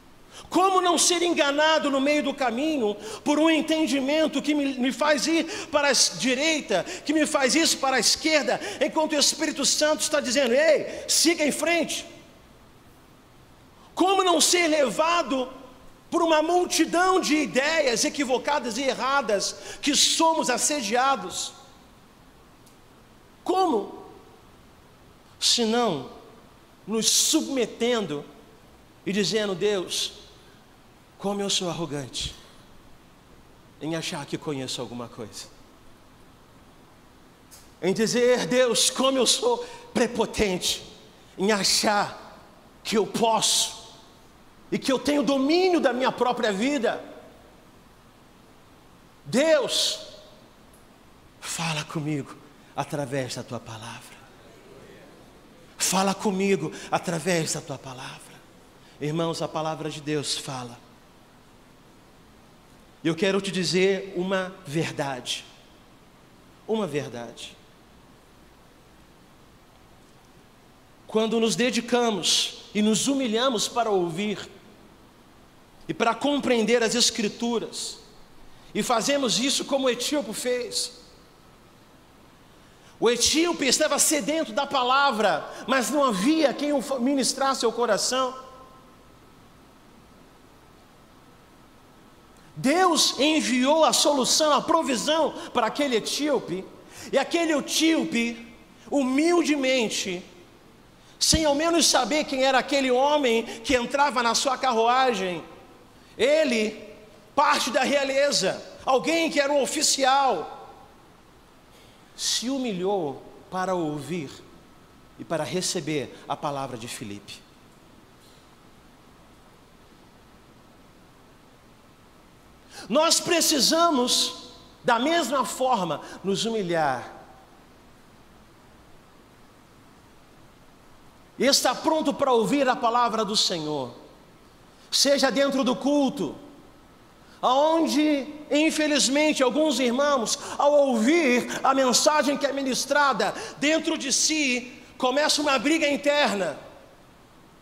Como não ser enganado no meio do caminho por um entendimento que me, me, faz ir para a direita, que me faz isso para a esquerda, enquanto o Espírito Santo está dizendo: ei, siga em frente. Como não ser levado por uma multidão de ideias equivocadas e erradas que somos assediados? Como? Se não nos submetendo e dizendo: Deus, como eu sou arrogante em achar que conheço alguma coisa. Em dizer, Deus, como eu sou prepotente em achar que eu posso e que eu tenho domínio da minha própria vida. Deus, fala comigo através da tua palavra. Fala comigo através da tua palavra. Irmãos, a palavra de Deus fala eu quero te dizer uma verdade. Uma verdade. Quando nos dedicamos e nos humilhamos para ouvir e para compreender as Escrituras, e fazemos isso como o etíope fez, O etíope estava sedento da palavra, mas não havia quem o ministrasse ao coração. Deus enviou a solução, a provisão para aquele etíope, e aquele etíope, humildemente, sem ao menos saber quem era aquele homem que entrava na sua carruagem, ele, parte da realeza, alguém que era um oficial, se humilhou para ouvir e para receber a palavra de Filipe. Nós precisamos, da mesma forma, nos humilhar. E estar pronto para ouvir a palavra do Senhor, seja dentro do culto, aonde, infelizmente, alguns irmãos, ao ouvir a mensagem que é ministrada, dentro de si começa uma briga interna,